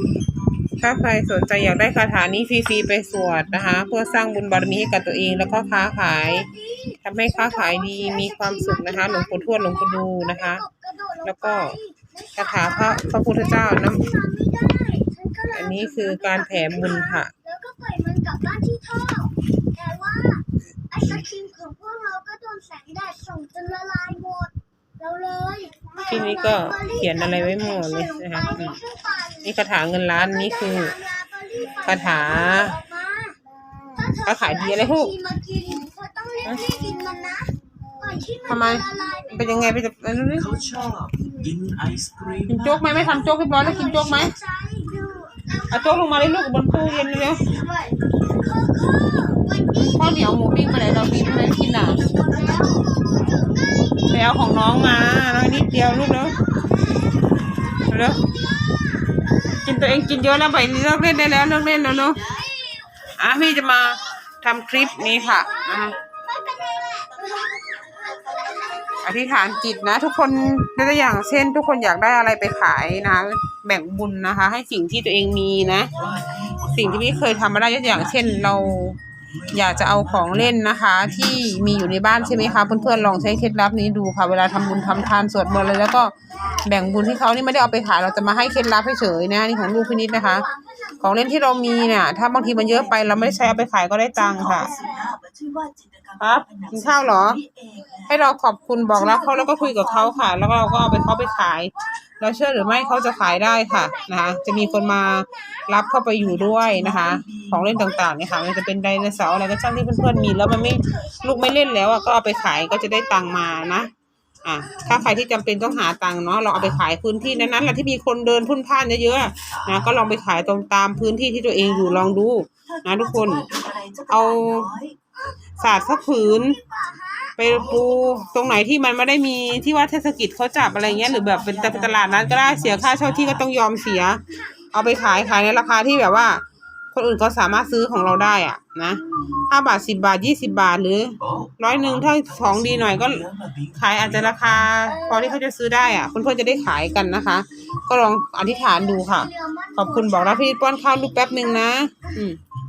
ถ้าใครสนใจอยากได้คาถานี้ฟรีๆไปสวดนะคะ เพื่อสร้างบุญบารมีให้กับตัวเองแล้วก็ค้าขายทำให้ค้าขายดีมีความสุขนะคะ หลวงปู่ทวดหลวงปู่ดูนะคะ แล้วก็ คาถาพระพระพุทธเจ้านะอันนี้คือการแผ่บุญค่ะ แล้วก็ปล่อยมันกลับบ้านที่ท่อ แต่ว่าไอศครีมของพวกเราก็โดนแสงแดดส่องจนละลายหมดเราเลยที่นี้ก็เขียนอะไรไว้หมดเลยนะคะอืมนี่คาถาเงินล้านนี่คือคาถาค้าขายดีอะไรพวกมากินเธอต้องรีบรีบกินมันนะก่อน ทำไม เป็นยังไงไปจะอันนี้เขาชอบกินไอศครีมกินโจ๊กไหมไม่ทำโจ๊กเรียบร้อยแล้วกินโจ๊กไหมเอาโจ๊กลงมาเลยลูกบนตู้เย็นเร็วด้วยโคโค่วันนี้ข้าวเหนียวหมูปิ้งไปไหนเราปิ้งไม่ได้กินอะแล้วไปเอาของน้องมาน้อยนิดเดียวลูกเร็วเร็วกินตัวเองกินเยอะแล้วไปเลิกเล่นได้แล้วเลิกเล่นแล้วเนาะอะพี่จะมาทำคลิปนี้ค่ะนะคะ ธิษฐานจิตนะ ทุกคนยกตัวอย่างเช่น ทุกคนอยากได้อะไรไปขายนะ แบ่งบุญนะคะ ให้สิ่งที่ตัวเองมีนะ สิ่งที่ไม่เคยทำมาได้ยกตัวอย่างเช่นเราอยากจะเอาของเล่นนะคะ ที่มีอยู่ในบ้านใช่ไหมคะเพื่อนๆลองใช้เคล็ดลับนี้ดูค่ะ เวลาทำบุญทำทานสวดมนต์เลยแล้วก็แบ่งบุญที่เขานี่ไม่ได้เอาไปขายเราจะมาให้เคล็ดลับให้เฉยๆนะนี่ของลูกพินิจนะคะ ของเล่นที่เรามีเนี่ย ถ้าบางทีมันเยอะไปเราไม่ได้ใช้เอาไปขายก็ได้ตังค์ค่ะ ครับกินข้าวเหรอ ให้เราขอบคุณบอกรักเขาแล้วก็คุยกับเขาค่ะ แล้วเราก็เอาไปเขาไปขาย เราเชื่อหรือไม่เขาจะขายได้ค่ะนะคะจะมีคนมารับเข้าไปอยู่ด้วยนะคะ ของเล่นต่างๆเนี่ยค่ะ มันจะเป็นไดโนเสาร์อะไรก็ช่างที่เพื่อนๆมี แล้วมันไม่ลูกไม่เล่นแล้วอะก็เอาไปขายก็จะได้ตังค์มานะ อะถ้าใครที่จำเป็นต้องหาตังค์เนาะเราเอาไปขายพื้นที่นั้นๆแหละที่มีคนเดินพุ่นพ่านเยอะๆนะก็ลองไปขายตรงตามพื้นที่ที่ตัวเองอยู่ลองดูนะทุกคนเอาศาสตร์สักผืนไปปูตรงไหนที่มันไม่ได้มีที่ว่าเทศกิจเขาจับอะไรเงี้ยหรือแบบเป็นตลาดนั้นก็ได้เสียค่าเช่าที่ก็ต้องยอมเสีย เอาไปขายขายในราคาที่แบบว่า คนอื่นก็สามารถซื้อของเราได้อะนะห้าบาทสิบาทยี่สิบาทหรือร้อยหนึ่งถ้าของดีหน่อยก็ขายอาจจะราคา พอที่เขาจะซื้อได้อะเพื่อนๆจะได้ขายกันนะคะ ก็ลองอธิษฐานดูค่ะ ขอบคุณบอกรับพี่ป้อนข้าวลูกแป๊บหนึ่งนะ อืม